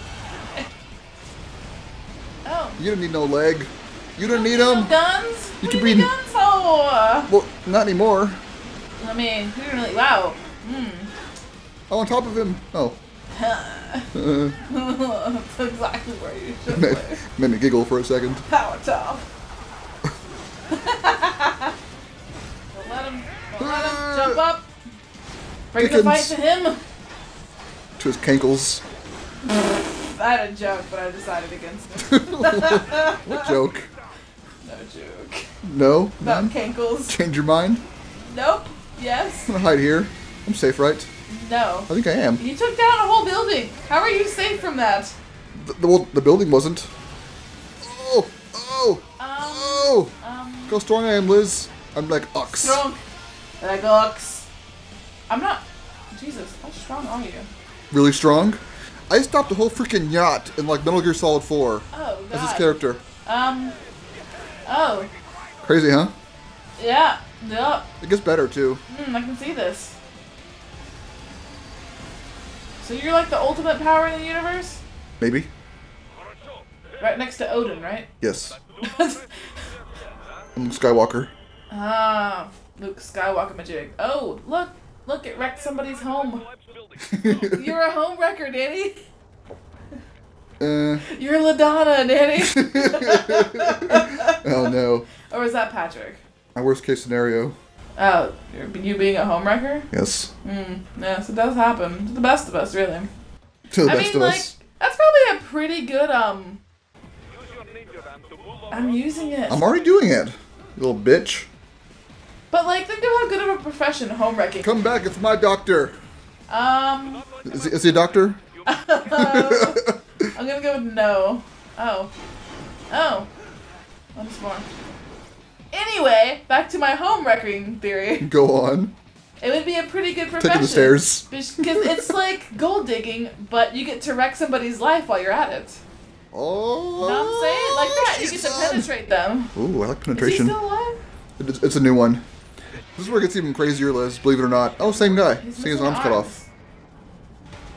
Oh. You don't need no leg. You don't need them. guns? You What can do you be- guns? Oh. Well, not anymore. I mean, you really. Wow. Oh, on top of him. Oh. Uh, That's exactly where you should made, made me giggle for a second. Power top. Don't let him. Don't let him jump up. Bring the fight to him. To his cankles. I had a joke, but I decided against it. What joke? No joke. No? About None? cankles. Change your mind? Nope. Yes. I'm gonna hide here. I'm safe, right? No. I think I am. You took down a whole building. How are you safe from that? The, the, well, the building wasn't. Oh! Oh! Um. Oh! Um. Look how strong I am, Liz. I'm like ox. Strong. Like ox. I'm not. Jesus, how strong are you? Really strong? I stopped a whole freaking yacht in like Metal Gear Solid 4 Oh God. as his character. Um. Oh. Crazy, huh? Yeah. Yep. It gets better too. Hmm, I can see this. So you're like the ultimate power in the universe? Maybe? Right next to Odin, right? Yes. I'm Skywalker. ah, Luke Skywalker magic. Oh, look. Look, it wrecked somebody's home. You're a home wrecker, Danny. Uh, You're LaDonna, Danny. oh no. or was that Patrick? My worst case scenario. Oh, you're, being a home wrecker? Yes. Hmm. Yes, it does happen. To the best of us, really. To the I best mean, of like, us. that's probably a pretty good, um. I'm using it. I'm already doing it. You little bitch. But, like, think of how good of a profession home wrecking Come back, it's my doctor. Um, Is he, is he a doctor? uh, I'm gonna go with no. Oh. Oh. Once more. Anyway, back to my home wrecking theory. Go on. It would be a pretty good profession. Taking the stairs. Because it's like gold digging, but you get to wreck somebody's life while you're at it. Oh. You know what I'm saying? Like that. You get to penetrate them. Ooh, I like Is he penetration. still alive? It's a new one. This is where it gets even crazier, Liz. Believe it or not. Oh, same guy. He's Seeing his missing arms cut off.